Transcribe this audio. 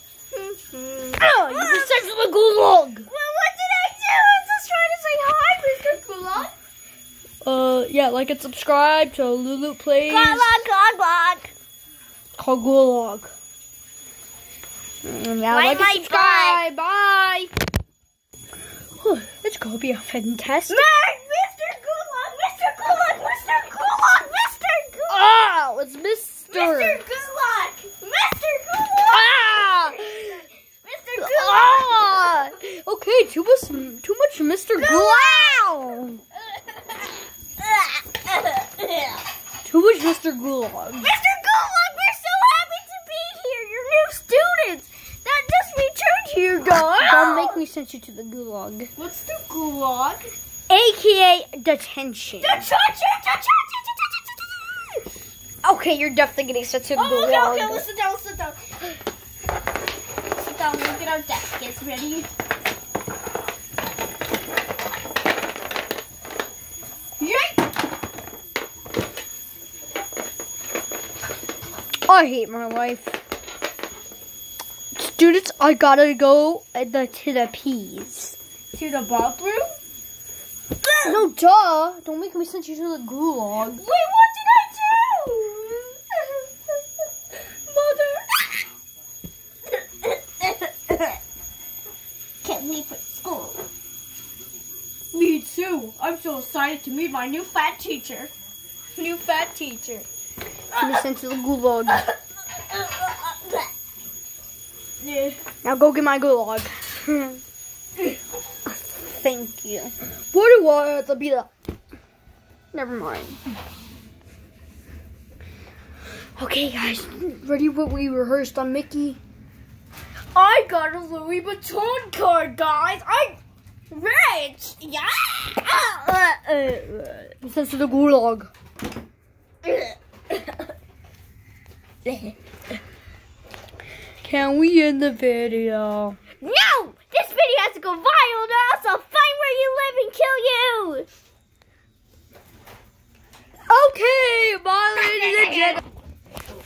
oh, you just to the gulag. Well, what did I do? I was just trying to say hi, Mr. Gulag. Uh, yeah, like and subscribe to Lulu Plays Gulag, gulag. called Gulag. Mm, Now, Bye, like and subscribe. Bye. Whew, It's gonna be a fantastic Mr. Gulag, Mr. Gulag, Mr. Gulag, Mr. Gulag. Oh, it's Mr. Mr. Gulag, Mr. Gulag. Ah! Mr. Gulag. Ah! Okay, too much, too much Mr. Gulag. Too much Mr. Gulag. Mr. Gulag, we're so happy to be here. You're new students that just returned here, dog. Don't make me send you to the Gulag. What's the Gulag? AKA detention. The cha Okay, you're definitely getting sent to the Oh, okay, okay, let's sit down, sit down. Sit down, look at our desk. It's ready. Yay! I hate my life. Students, I gotta go the, to the peas. To the bathroom? No, duh. Don't make me send you to the Gulag. Wait, what did I do? Mother. Wait for school. Me too. I'm so excited to meet my new fat teacher. New fat teacher. To be sent to the Gulag. Yeah. Now go get my Gulag. Thank you. What do I have to be the... Never mind. Okay, guys. Ready what we rehearsed on Mickey? I got a Louis Vuitton card, guys. I'm rich. Yeah. Sent to the Gulag. Can we end the video? No! This video has to go viral or else I'll find where you live and kill you! Okay, bye, ladies and